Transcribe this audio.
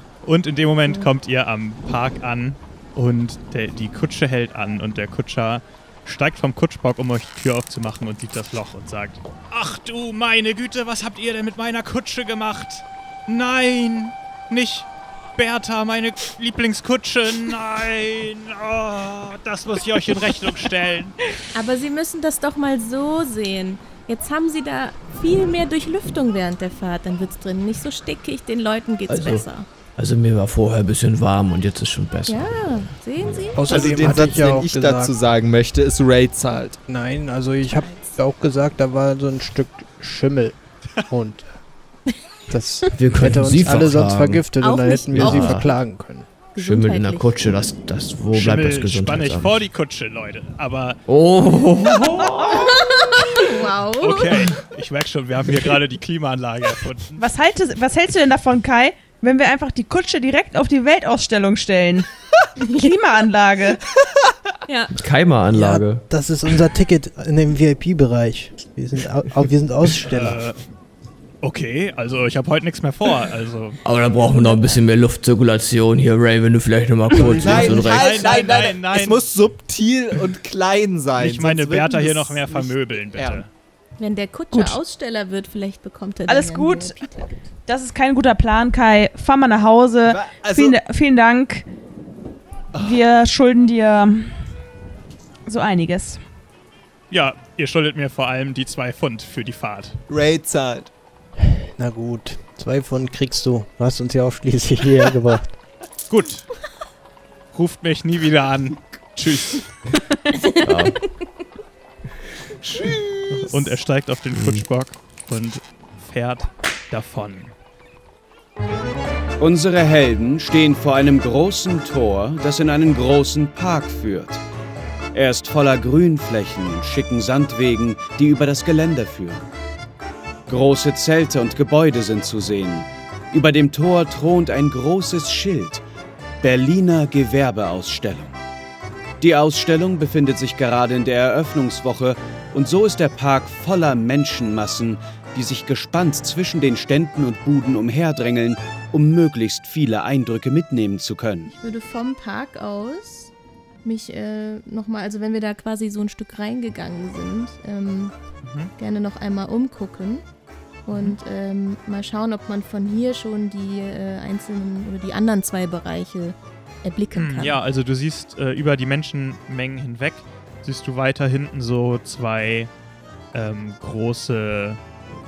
Und in dem Moment kommt ihr am Park an und der, die Kutsche hält an und der Kutscher steigt vom Kutschbock, um euch die Tür aufzumachen und sieht das Loch und sagt: Ach du meine Güte, was habt ihr denn mit meiner Kutsche gemacht? Nein, nicht Bertha, meine Lieblingskutsche. Nein, oh, das muss ich euch in Rechnung stellen. Aber Sie müssen das doch mal so sehen. Jetzt haben Sie da viel mehr Durchlüftung während der Fahrt. Dann wird's drin nicht so stickig, den Leuten geht's Also, besser. Also mir war vorher ein bisschen warm und jetzt ist schon besser. Ja, sehen Sie? Außerdem Also den hatte Satz, ich ja den auch ich gesagt, dazu sagen möchte, ist Ray zahlt. Nein, also ich habe auch gesagt, da war so ein Stück Schimmel und das Wir hätte könnten uns sie alle sonst verklagen. vergiftet Auch und dann hätten wir auch sie verklagen können. Schimmel in der. Kutsche, das, das, wo bleibt das Schimmel spanne ich Gesundheitsamt? vor die Kutsche, Leute. Aber Oh, Wow. okay, ich merke schon, wir haben hier gerade die Klimaanlage erfunden. Was, haltest, was hältst du denn davon, Kai, wenn wir einfach die Kutsche direkt auf die Weltausstellung stellen? Klimaanlage. Ja, Keimeranlage. Ja, das ist unser Ticket in dem VIP-Bereich. Wir, sind wir sind Aussteller. Äh, okay, also ich habe heute nichts mehr vor. Also Aber da brauchen wir noch ein bisschen mehr Luftzirkulation hier, Ray, wenn du vielleicht noch mal kurz links und rechts. nein, nein, Nein, nein, nein. Es muss subtil und klein sein. nicht meine Bertha hier noch mehr vermöbeln, bitte. ernst. Wenn der Kutscher Gut. Aussteller wird, vielleicht bekommt er Alles gut. Das ist kein guter Plan, Kai. Fahr mal nach Hause. Also, vielen, vielen Dank. Wir schulden dir so einiges. Ja, ihr schuldet mir vor allem die zwei Pfund für die Fahrt. Ray zahlt. Na gut, zwei Pfund kriegst du. Du hast uns ja auch schließlich hierher gebracht. Gut. Ruft mich nie wieder an. Tschüss. Ja. Und er steigt auf den Kutschbock und fährt davon. Unsere Helden stehen vor einem großen Tor, das in einen großen Park führt. Er ist voller Grünflächen und schicken Sandwegen, die über das Geländer führen. Große Zelte und Gebäude sind zu sehen. Über dem Tor thront ein großes Schild. Berliner Gewerbeausstellung. Die Ausstellung befindet sich gerade in der Eröffnungswoche und so ist der Park voller Menschenmassen, die sich gespannt zwischen den Ständen und Buden umherdrängeln, um möglichst viele Eindrücke mitnehmen zu können. Ich würde vom Park aus mich äh, nochmal, also wenn wir da quasi so ein Stück reingegangen sind, ähm, Mhm. gerne noch einmal umgucken und ähm, mal schauen, ob man von hier schon die äh, einzelnen oder die anderen zwei Bereiche erblicken kann. Hm, Ja, also du siehst äh, über die Menschenmengen hinweg, siehst du weiter hinten so zwei ähm, große,